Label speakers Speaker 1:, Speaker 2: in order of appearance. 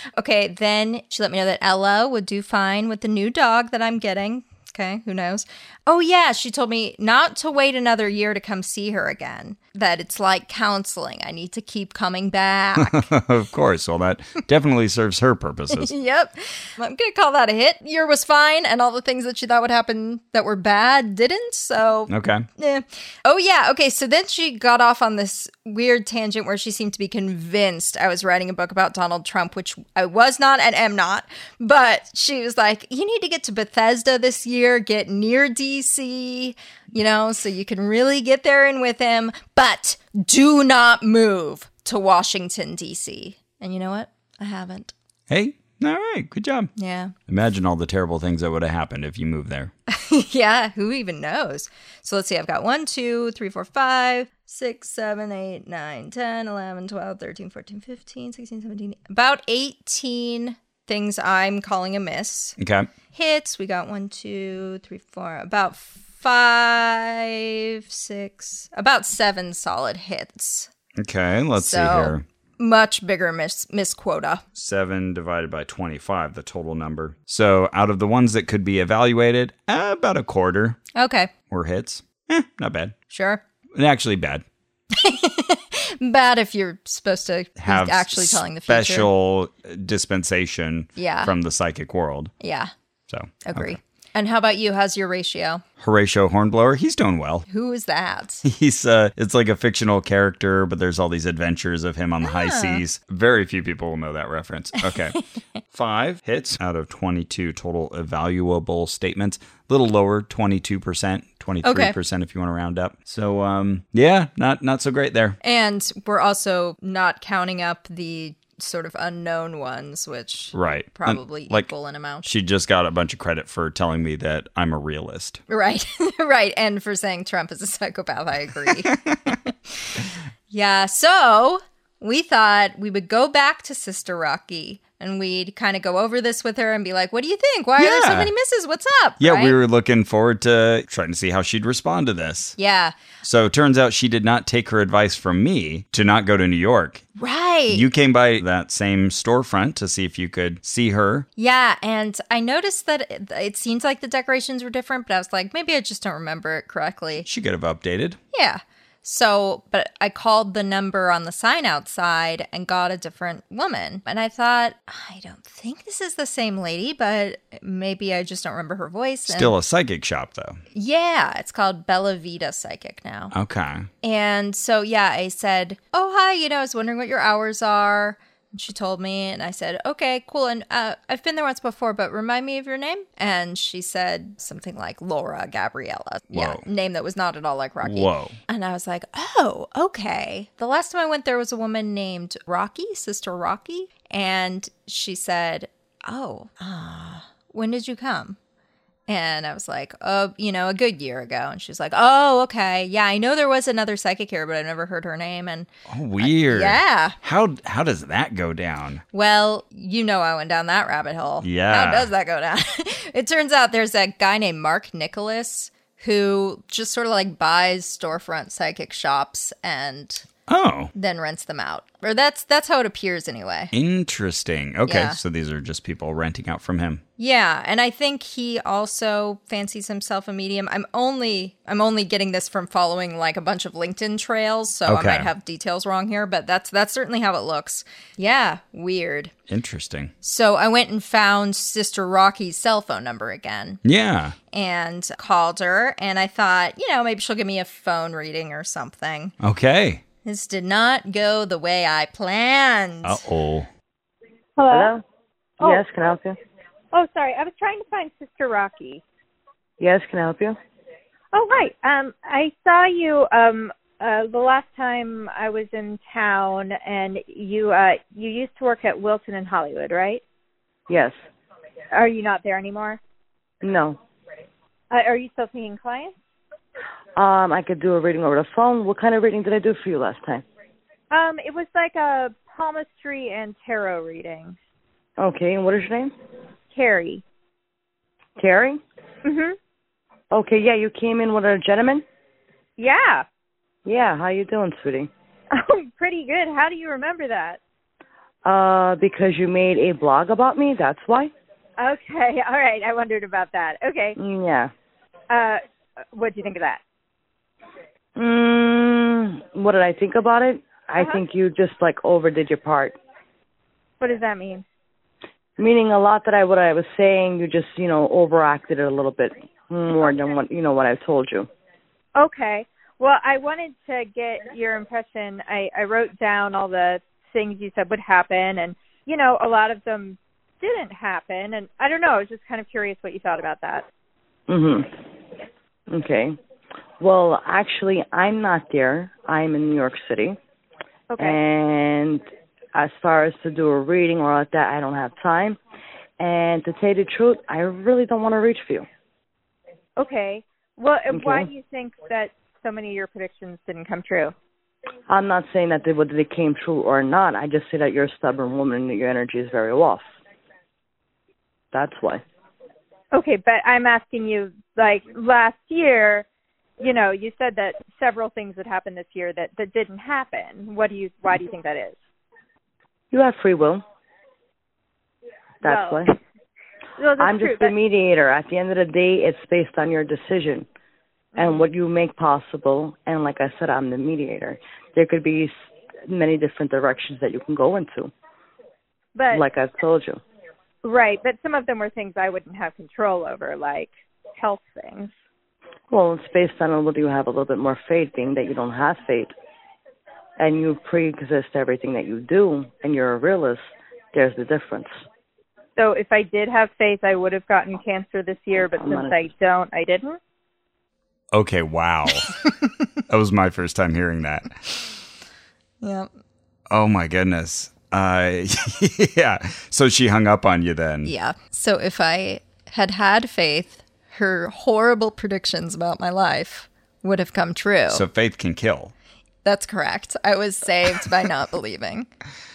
Speaker 1: Okay, then she let me know that Ella would do fine with the new dog that I'm getting. Okay, who knows? Oh, yeah, she told me not to wait another year to come see her again, that it's like counseling. I need to keep coming back.
Speaker 2: of course. Well, that definitely serves her purposes.
Speaker 1: yep. I'm going to call that a hit. Year was fine, and all the things that she thought would happen that were bad didn't. So,
Speaker 2: Okay.
Speaker 1: Eh. Oh, yeah. Okay. So then she got off on this weird tangent where she seemed to be convinced I was writing a book about Donald Trump, which I was not and am not. But she was like, you need to get to Bethesda this year, get near DC, you know, so you can really get there in with him. But do not move to Washington, DC. And you know what? I haven't.
Speaker 2: Hey, all right. Good job.
Speaker 1: Yeah.
Speaker 2: Imagine all the terrible things that would have happened if you moved there.
Speaker 1: yeah, who even knows? So let's see. I've got one, two, three, four, five, 6, 7, 8, 9, 10, 11, 12, 13, 14, 15, 16, 17, about 18 things I'm calling a miss.
Speaker 2: Okay.
Speaker 1: Hits, we got one, two, three, four, about five, six, about seven solid hits.
Speaker 2: Okay. Let's see
Speaker 1: So-
Speaker 2: here.
Speaker 1: Much bigger miss, miss quota.
Speaker 2: 7 divided by 25, the total number. So out of the ones that could be evaluated, uh, about a quarter
Speaker 1: Okay,
Speaker 2: were hits. Eh, not bad.
Speaker 1: sure.
Speaker 2: Actually, bad.
Speaker 1: Bad if you're supposed to be
Speaker 2: Have
Speaker 1: actually telling the future.
Speaker 2: special dispensation
Speaker 1: Yeah.
Speaker 2: from the psychic world.
Speaker 1: Yeah,
Speaker 2: So
Speaker 1: agree.
Speaker 2: okay.
Speaker 1: And how about you? How's your ratio?
Speaker 2: Horatio Hornblower, he's doing well.
Speaker 1: Who is that?
Speaker 2: He's uh, it's like a fictional character, but there's all these adventures of him on the high seas. Very few people will know that reference. Okay, five hits out of 22 total evaluable statements. Little lower, 22 percent, 23 percent if you want to round up. So um, yeah, not not so great there.
Speaker 1: And we're also not counting up the sort of unknown ones, which
Speaker 2: Right, And,
Speaker 1: probably
Speaker 2: like
Speaker 1: equal in amount.
Speaker 2: she just got a bunch of credit for telling me that I'm a realist.
Speaker 1: Right, right. And for saying Trump is a psychopath, I agree. yeah, so we thought we would go back to Sister Rocky and we'd kind of go over this with her and be like, what do you think? Why are there so
Speaker 2: Yeah.
Speaker 1: many misses? What's up?
Speaker 2: Yeah,
Speaker 1: Right?
Speaker 2: we were looking forward to trying to see how she'd respond to this.
Speaker 1: Yeah,
Speaker 2: So it turns out she did not take her advice from me to not go to New York.
Speaker 1: right.
Speaker 2: You came by that same storefront to see if you could see her.
Speaker 1: Yeah, and I noticed that it, it seems like the decorations were different, but I was like, maybe I just don't remember it correctly.
Speaker 2: She could have updated.
Speaker 1: Yeah. So, but I called the number on the sign outside and got a different woman. And I thought, I don't think this is the same lady, but maybe I just don't remember her voice. And-
Speaker 2: Still a psychic shop, though.
Speaker 1: Yeah, it's called Bella Vita Psychic now.
Speaker 2: Okay.
Speaker 1: And so, yeah, I said, Oh, hi, you know, I was wondering what your hours are. And she told me, and I said, Okay, cool. And uh, I've been there once before, but remind me of your name. And she said something like Laura Gabriella. Yeah,
Speaker 2: Whoa.
Speaker 1: name that was not at all like Rocky.
Speaker 2: Whoa.
Speaker 1: And I was like, Oh, okay. The last time I went there was a woman named Rocky, Sister Rocky. And she said, Oh, ah, when did you come? And I was like, oh, you know, a good year ago. And she's like, oh, okay. Yeah, I know there was another psychic here, but I've never heard her name. And
Speaker 2: Oh, weird.
Speaker 1: yeah,
Speaker 2: How how does that go down?
Speaker 1: well, you know, I went down that rabbit hole.
Speaker 2: Yeah.
Speaker 1: How does that go down? it turns out there's a guy named Mark Nicholas who just sort of like buys storefront psychic shops and
Speaker 2: Oh,
Speaker 1: then rents them out. Or that's that's how it appears anyway.
Speaker 2: interesting. Okay,
Speaker 1: Yeah.
Speaker 2: so these are just people renting out from him.
Speaker 1: Yeah, and I think he also fancies himself a medium. I'm only I'm only getting this from following like a bunch of LinkedIn trails, so I
Speaker 2: Okay.
Speaker 1: might have details wrong here, but that's that's certainly how it looks. Yeah, weird.
Speaker 2: Interesting.
Speaker 1: So I went and found Sister Rocky's cell phone number again
Speaker 2: Yeah.
Speaker 1: and called her and I thought, you know, maybe she'll give me a phone reading or something.
Speaker 2: Okay.
Speaker 1: This did not go the way I planned.
Speaker 2: Uh oh.
Speaker 3: Hello?
Speaker 4: Hello?
Speaker 3: Oh.
Speaker 4: Yes, can I help you?
Speaker 3: Oh, sorry. I was trying to find Sister Rocky.
Speaker 4: Yes, can I help you?
Speaker 3: Oh, hi. Um, I saw you um uh the last time I was in town, and you uh you used to work at Wilton in Hollywood, right?
Speaker 4: Yes.
Speaker 3: Are you not there anymore?
Speaker 4: No.
Speaker 3: Uh, are you still seeing clients?
Speaker 4: Um, I could do a reading over the phone. What kind of reading did I do for you last time?
Speaker 3: Um, it was like a palmistry and tarot reading.
Speaker 4: Okay, and what is your name?
Speaker 3: Carrie.
Speaker 4: Carrie?
Speaker 3: Mhm.
Speaker 4: Okay, yeah, you came in with a gentleman?
Speaker 3: Yeah.
Speaker 4: Yeah, how you doing, sweetie?
Speaker 3: Oh, pretty good. How do you remember that?
Speaker 4: Uh, because you made a blog about me, that's why?
Speaker 3: Okay. All right. I wondered about that. Okay.
Speaker 4: Mm, Yeah.
Speaker 3: Uh, what do you think of that?
Speaker 4: Mm, what did I think about it? I
Speaker 3: Uh-huh.
Speaker 4: think you just like overdid your part.
Speaker 3: What does that mean?
Speaker 4: Meaning a lot that I what I was saying, you just, you know, overacted it a little bit more than what you know what I told you.
Speaker 3: Okay. Well, I wanted to get your impression. I, I wrote down all the things you said would happen, and you know, a lot of them didn't happen. And I don't know. I was just kind of curious what you thought about that.
Speaker 4: Mm-hmm. Okay. Well, actually, I'm not there. I'm in New York City,
Speaker 3: Okay.
Speaker 4: and as far as to do a reading or like that, I don't have time. And to tell you the truth, I really don't want to reach for you.
Speaker 3: okay. Well, and why
Speaker 4: Okay.
Speaker 3: do you think that so many of your predictions didn't come true.
Speaker 4: I'm not saying that they, whether they came true or not. I just say that you're a stubborn woman and that your energy is very off. That's why.
Speaker 3: Okay, but I'm asking you, like last year, you know, you said that several things that happened this year that that didn't happen. What do you? Why do you think that is?
Speaker 4: You have free will. That's
Speaker 3: Well,
Speaker 4: why.
Speaker 3: Well, that's
Speaker 4: I'm
Speaker 3: true,
Speaker 4: just
Speaker 3: but-
Speaker 4: the mediator. At the end of the day, it's based on your decision and what you make possible. And like I said, I'm the mediator. There could be s- many different directions that you can go into,
Speaker 3: but
Speaker 4: like I've told you.
Speaker 3: right, but some of them were things I wouldn't have control over, like health things.
Speaker 4: Well, it's based on whether you have a little bit more faith, being that you don't have faith, and you pre-exist everything that you do, and you're a realist. There's the difference.
Speaker 3: So if I did have faith, I would have gotten cancer this year, but
Speaker 4: I'm
Speaker 3: since
Speaker 4: not
Speaker 3: I don't, I didn't.
Speaker 2: Okay, wow. that was my first time hearing that.
Speaker 1: Yep.
Speaker 2: Oh my goodness. Uh yeah. So she hung up on you then.
Speaker 1: Yeah. So if I had had faith, her horrible predictions about my life would have come true.
Speaker 2: So faith can kill.
Speaker 1: That's correct. I was saved by not believing.